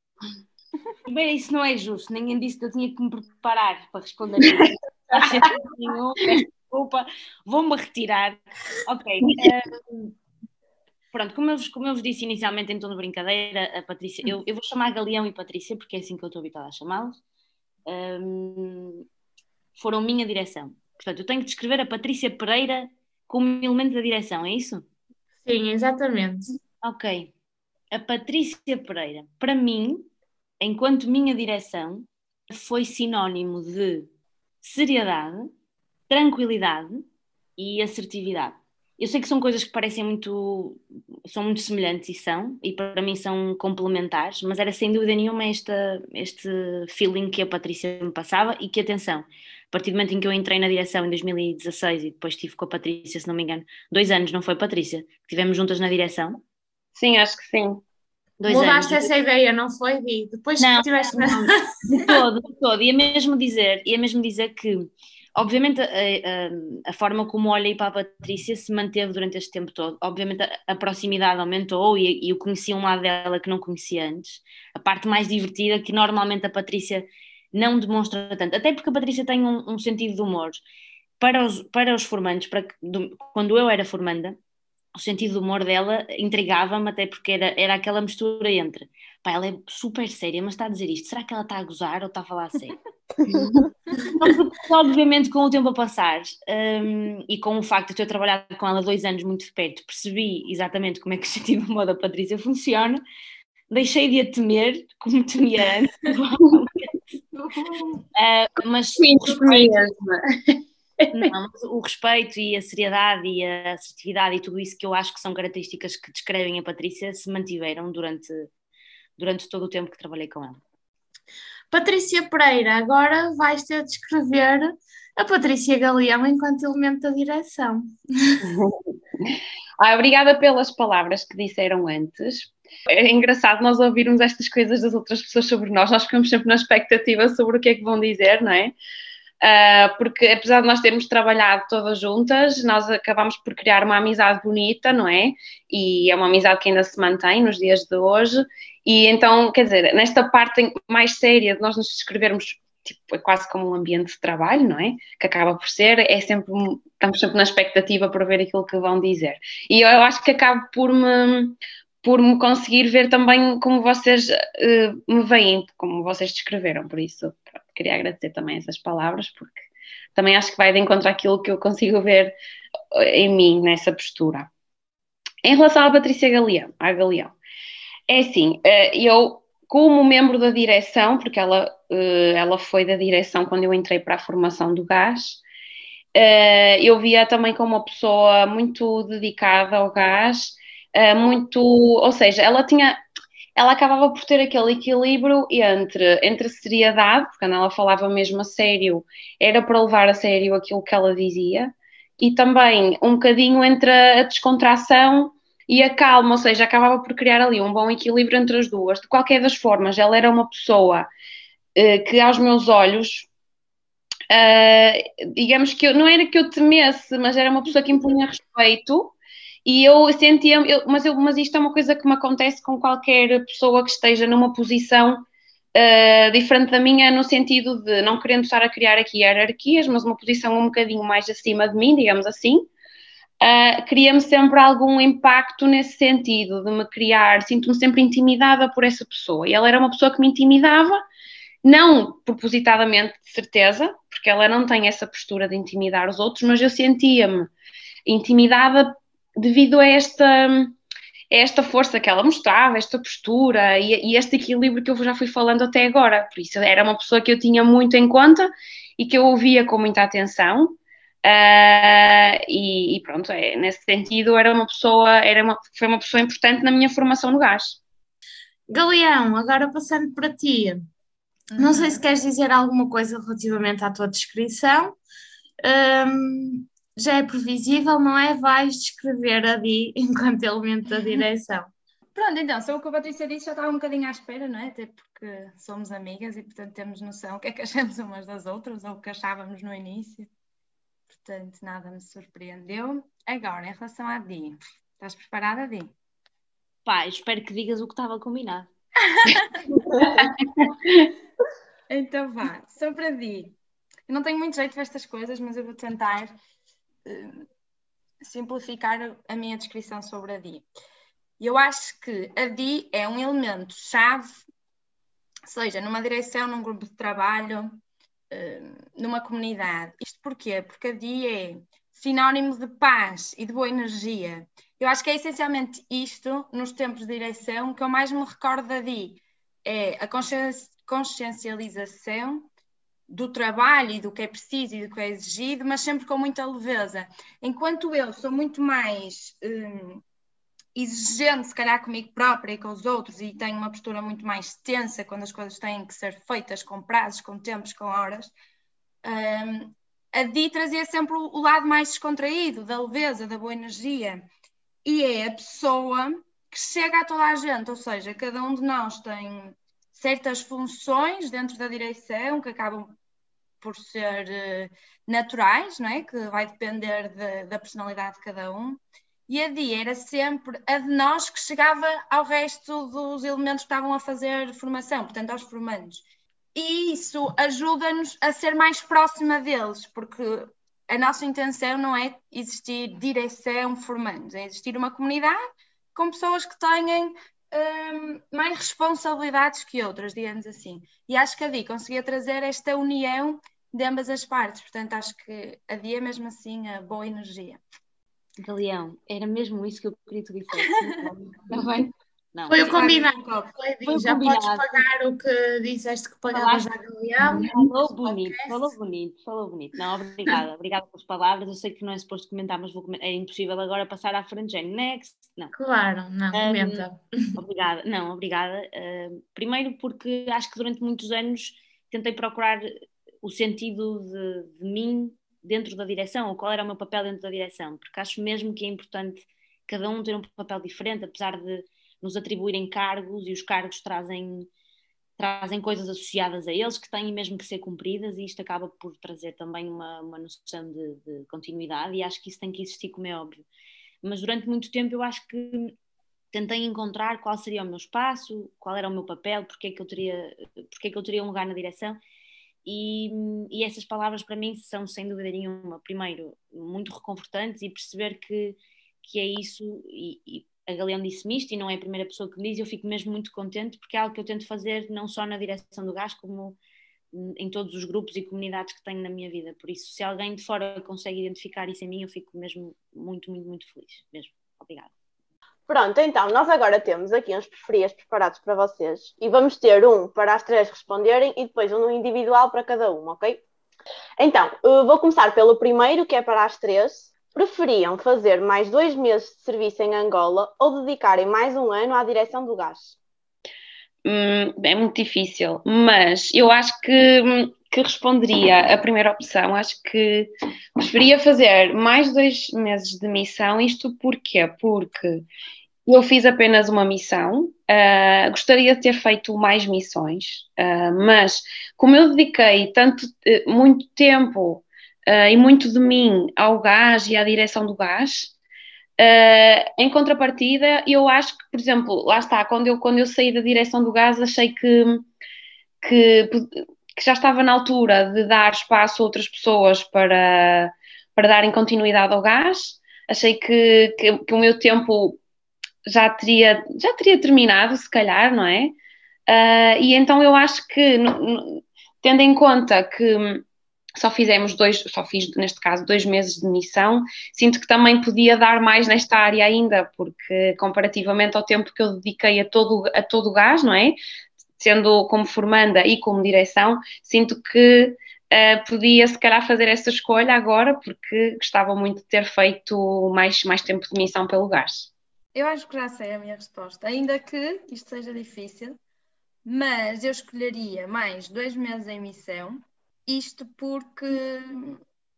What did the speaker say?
Bem, isso não é justo. Ninguém disse que eu tinha que me preparar para responder. Desculpa, vou-me retirar. Ok. Uh, pronto, como eu, vos, como eu vos disse inicialmente em tom de brincadeira, a Patrícia, eu, eu vou chamar Galeão e Patrícia, porque é assim que eu estou habituada a chamá-los, um, foram minha direção. Portanto, eu tenho que descrever a Patrícia Pereira como elemento da direção, é isso? Sim, exatamente. Ok. A Patrícia Pereira, para mim, enquanto minha direção, foi sinónimo de seriedade, tranquilidade e assertividade. Eu sei que são coisas que parecem muito, são muito semelhantes e são, e para mim são complementares, mas era sem dúvida nenhuma este feeling que a Patrícia me passava e que, atenção, a partir do momento em que eu entrei na direção em 2016 e depois estive com a Patrícia, se não me engano, dois anos, não foi Patrícia? Estivemos juntas na direção? Sim, acho que sim. Dois Mudaste anos. essa ideia, não foi, Vi? Depois não, tiveste... não, de todo, de todo. Ia mesmo dizer, ia mesmo dizer que Obviamente, a, a, a, forma como olhei para a Patrícia se manteve durante este tempo todo. Obviamente, a, a proximidade aumentou e, e eu conheci um lado dela que não conhecia antes. A parte mais divertida, que normalmente a Patrícia não demonstra tanto. Até porque a Patrícia tem um, um sentido de humor. Para os, para os formandos, para, do, quando eu era formanda, o sentido de humor dela intrigava-me, até porque era, era aquela mistura entre pá, ela é super séria, mas está a dizer isto, será que ela está a gozar ou está a falar sério? Obviamente, com o tempo a passar um, e com o facto de eu ter trabalhado com ela dois anos muito de perto, percebi exatamente como é que o sentido de humor da Patrícia funciona, deixei de a temer, como temia antes. uh, mas Sim, respeito, não, o respeito e a seriedade e a assertividade e tudo isso que eu acho que são características que descrevem a Patrícia se mantiveram durante, durante todo o tempo que trabalhei com ela. Patrícia Pereira, agora vais ter de descrever a Patrícia Galeão enquanto elemento da direção. ah, obrigada pelas palavras que disseram antes. É engraçado nós ouvirmos estas coisas das outras pessoas sobre nós, nós ficamos sempre na expectativa sobre o que é que vão dizer, não é? Uh, porque apesar de nós termos trabalhado todas juntas, nós acabamos por criar uma amizade bonita, não é? E é uma amizade que ainda se mantém nos dias de hoje. E então, quer dizer, nesta parte mais séria de nós nos descrevermos, tipo, é quase como um ambiente de trabalho, não é? Que acaba por ser, é sempre, estamos sempre na expectativa por ver aquilo que vão dizer. E eu, eu acho que acabo por me, por me conseguir ver também como vocês uh, me veem, como vocês descreveram, por isso queria agradecer também essas palavras, porque também acho que vai de encontro àquilo que eu consigo ver eh, em mim nessa postura. Em relação à Patrícia Galeão, à Galeão, é assim, uh, eu como membro da direção, porque ela, uh, ela foi da direção quando eu entrei para a formação do gás, eu via também como uma pessoa muito dedicada ao gás, muito, ou seja, ela tinha, ela acabava por ter aquele equilíbrio entre, entre seriedade, porque quando ela falava mesmo a sério, era para levar a sério aquilo que ela dizia, e também um bocadinho entre a descontração e a calma, ou seja, acabava por criar ali um bom equilíbrio entre as duas. De qualquer das formas, ela era uma pessoa uh, que, aos meus olhos, uh, digamos que eu, não era que eu temesse, mas era uma pessoa que impunha respeito e eu sentia, eu, mas, eu, mas isto é uma coisa que me acontece com qualquer pessoa que esteja numa posição uh, diferente da minha, no sentido de não querendo estar a criar aqui hierarquias, mas uma posição um bocadinho mais acima de mim, digamos assim. uh, cria-me sempre algum impacto nesse sentido, de me criar, sinto-me sempre intimidada por essa pessoa. E ela era uma pessoa que me intimidava, não propositadamente, de certeza, porque ela não tem essa postura de intimidar os outros, mas eu sentia-me intimidada devido a esta esta força que ela mostrava, esta postura e, e, este equilíbrio que eu já fui falando até agora. Por isso, era uma pessoa que eu tinha muito em conta e que eu ouvia com muita atenção. Uh, e, e, pronto, é, nesse sentido, era uma pessoa, era uma, foi uma pessoa importante na minha formação no gás. Galeão, agora passando para ti, uhum. não sei se queres dizer alguma coisa relativamente à tua descrição. Um, já é previsível, não é? Vais descrever a Di enquanto elemento da direção. Pronto, então, sobre o que a Patrícia disse, já estava um bocadinho à espera, não é? Até porque somos amigas e, portanto, temos noção o que é que achamos umas das outras ou o que achávamos no início. Portanto, nada me surpreendeu. Agora, em relação à Di, estás preparada, Di? Pá, espero que digas o que estava combinado. então vá, sobre a Di. Eu não tenho muito jeito para estas coisas, mas eu vou tentar simplificar a minha descrição sobre a Di. Eu acho que a Di é um elemento-chave, seja numa direção, num grupo de trabalho, uh, numa comunidade. Isto porquê? Porque a Di é sinónimo de paz e de boa energia. Eu acho que é essencialmente isto, nos tempos de direção, que eu mais me recordo da Di. É a consciencialização do trabalho e do que é preciso e do que é exigido, mas sempre com muita leveza. Enquanto eu sou muito mais hum, exigente, se calhar comigo própria e com os outros, e tenho uma postura muito mais tensa quando as coisas têm que ser feitas com prazos, com tempos, com horas, hum, a Di trazia sempre o lado mais descontraído, da leveza, da boa energia. E é a pessoa que chega a toda a gente, ou seja, cada um de nós tem certas funções dentro da direção que acabam por ser uh, naturais, não é? que vai depender de, da personalidade de cada um. E a dia era sempre a de nós que chegava ao resto dos elementos que estavam a fazer formação, portanto, aos formandos. E isso ajuda-nos a ser mais próxima deles, porque a nossa intenção não é existir direção formandos, é existir uma comunidade com pessoas que tenham um, mais responsabilidades que outras, digamos assim. E acho que a DI conseguia trazer esta união de ambas as partes, portanto acho que a DI é mesmo assim a boa energia. Galeão, era mesmo isso que eu queria que tu dissesse. Está bem? Não, foi o combinado. Foi, já combinado. podes pagar o que disseste que pagavas à Galeão. Falou bonito, falou bonito, falou bonito. Não, obrigada, obrigada pelas palavras. Eu sei que não é suposto comentar, mas vou comentar. é impossível agora passar à frente. Jane, next. Não. Claro, não, comenta. Um, obrigada, não, obrigada. Uh, primeiro porque acho que durante muitos anos tentei procurar o sentido de, de mim dentro da direção, ou qual era o meu papel dentro da direção, porque acho mesmo que é importante cada um ter um papel diferente, apesar de nos atribuírem cargos e os cargos trazem, trazem coisas associadas a eles que têm mesmo que ser cumpridas e isto acaba por trazer também uma, uma noção de, de continuidade e acho que isso tem que existir como é óbvio. Mas durante muito tempo eu acho que tentei encontrar qual seria o meu espaço, qual era o meu papel, porque é que eu teria, porque é que eu teria um lugar na direção e, e, essas palavras para mim são sem dúvida nenhuma, primeiro, muito reconfortantes e perceber que, que é isso, e, e a Galeão disse-me isto e não é a primeira pessoa que me diz, eu fico mesmo muito contente porque é algo que eu tento fazer não só na direção do gás, como em todos os grupos e comunidades que tenho na minha vida. Por isso, se alguém de fora consegue identificar isso em mim, eu fico mesmo muito, muito, muito feliz. Mesmo. Obrigada. Pronto, então, nós agora temos aqui uns preferias preparados para vocês e vamos ter um para as três responderem e depois um individual para cada uma, ok? Então, vou começar pelo primeiro, que é para as três, preferiam fazer mais dois meses de serviço em Angola ou dedicarem mais um ano à direção do gás? Hum, é muito difícil, mas eu acho que, que responderia a primeira opção. Acho que preferia fazer mais dois meses de missão. Isto porquê? Porque eu fiz apenas uma missão, uh, gostaria de ter feito mais missões, uh, mas como eu dediquei tanto, uh, muito tempo uh, e muito de mim ao gás e à direção do gás. Uh, em contrapartida, eu acho que, por exemplo, lá está, quando eu, quando eu saí da direção do gás, achei que, que, que já estava na altura de dar espaço a outras pessoas para, para darem continuidade ao gás. achei que, que, que, o meu tempo já teria, já teria terminado, se calhar, não é? Uh, e então eu acho que, no, no, tendo em conta que só fizemos dois, só fiz neste caso dois meses de missão, sinto que também podia dar mais nesta área ainda, porque comparativamente ao tempo que eu dediquei a todo, a todo o gás, não é? Sendo como formanda e como direção, sinto que uh, podia se calhar fazer essa escolha agora, porque gostava muito de ter feito mais, mais tempo de missão pelo gás. Eu acho que já sei a minha resposta, ainda que isto seja difícil, mas eu escolheria mais dois meses em missão isto porque.